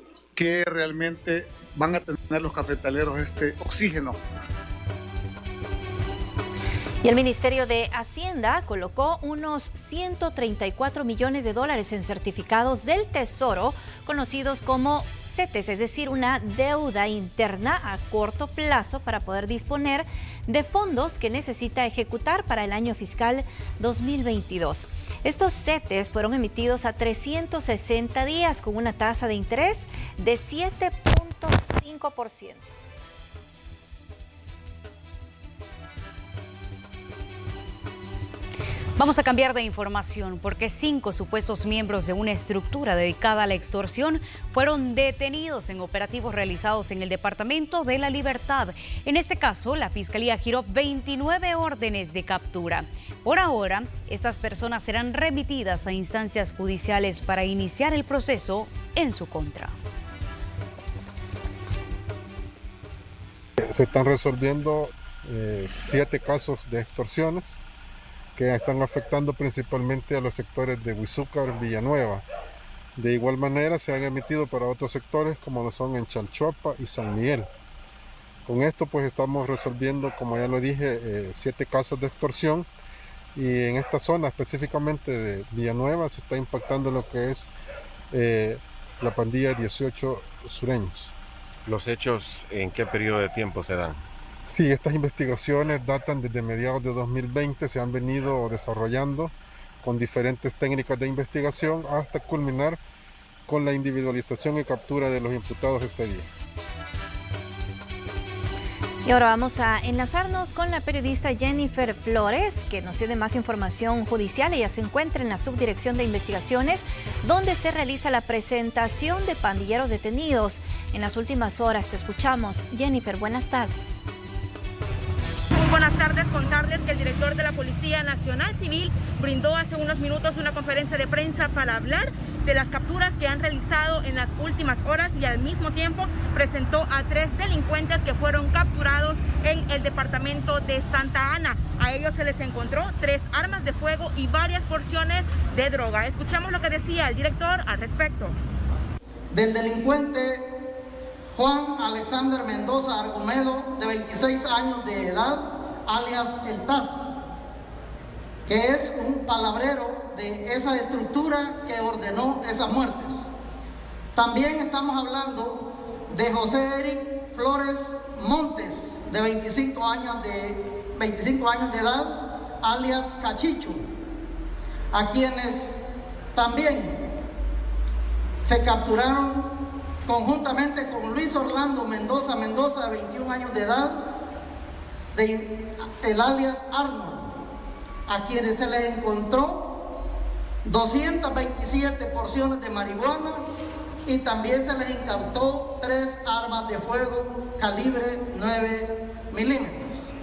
que realmente van a tener los cafetaleros este oxígeno. Y el Ministerio de Hacienda colocó unos 134 millones de dólares en certificados del Tesoro, conocidos como CETES, es decir, una deuda interna a corto plazo para poder disponer de fondos que necesita ejecutar para el año fiscal 2022. Estos CETES fueron emitidos a 360 días con una tasa de interés de 7.5%. Vamos a cambiar de información porque cinco supuestos miembros de una estructura dedicada a la extorsión fueron detenidos en operativos realizados en el Departamento de la Libertad. En este caso, la Fiscalía giró 29 órdenes de captura. Por ahora, estas personas serán remitidas a instancias judiciales para iniciar el proceso en su contra. Se están resolviendo eh, siete casos de extorsiones que están afectando principalmente a los sectores de Huizúcar, Villanueva. De igual manera se han emitido para otros sectores como lo son en Chalchuapa y San Miguel. Con esto pues estamos resolviendo, como ya lo dije, eh, siete casos de extorsión y en esta zona específicamente de Villanueva se está impactando lo que es eh, la pandilla 18 sureños. ¿Los hechos en qué periodo de tiempo se dan? Sí, estas investigaciones datan desde mediados de 2020, se han venido desarrollando con diferentes técnicas de investigación hasta culminar con la individualización y captura de los imputados este día. Y ahora vamos a enlazarnos con la periodista Jennifer Flores, que nos tiene más información judicial. Ella se encuentra en la Subdirección de Investigaciones, donde se realiza la presentación de pandilleros detenidos. En las últimas horas te escuchamos. Jennifer, buenas tardes buenas tardes. Contarles que el director de la Policía Nacional Civil brindó hace unos minutos una conferencia de prensa para hablar de las capturas que han realizado en las últimas horas y al mismo tiempo presentó a tres delincuentes que fueron capturados en el departamento de Santa Ana. A ellos se les encontró tres armas de fuego y varias porciones de droga. Escuchamos lo que decía el director al respecto. Del delincuente Juan Alexander Mendoza Argumedo, de 26 años de edad, alias el TAS, que es un palabrero de esa estructura que ordenó esas muertes. También estamos hablando de José Eric Flores Montes, de 25 años de, 25 años de edad, alias Cachicho, a quienes también se capturaron conjuntamente con Luis Orlando Mendoza Mendoza, de 21 años de edad, de el alias Arnold, a quienes se les encontró 227 porciones de marihuana y también se les incautó tres armas de fuego calibre 9 milímetros.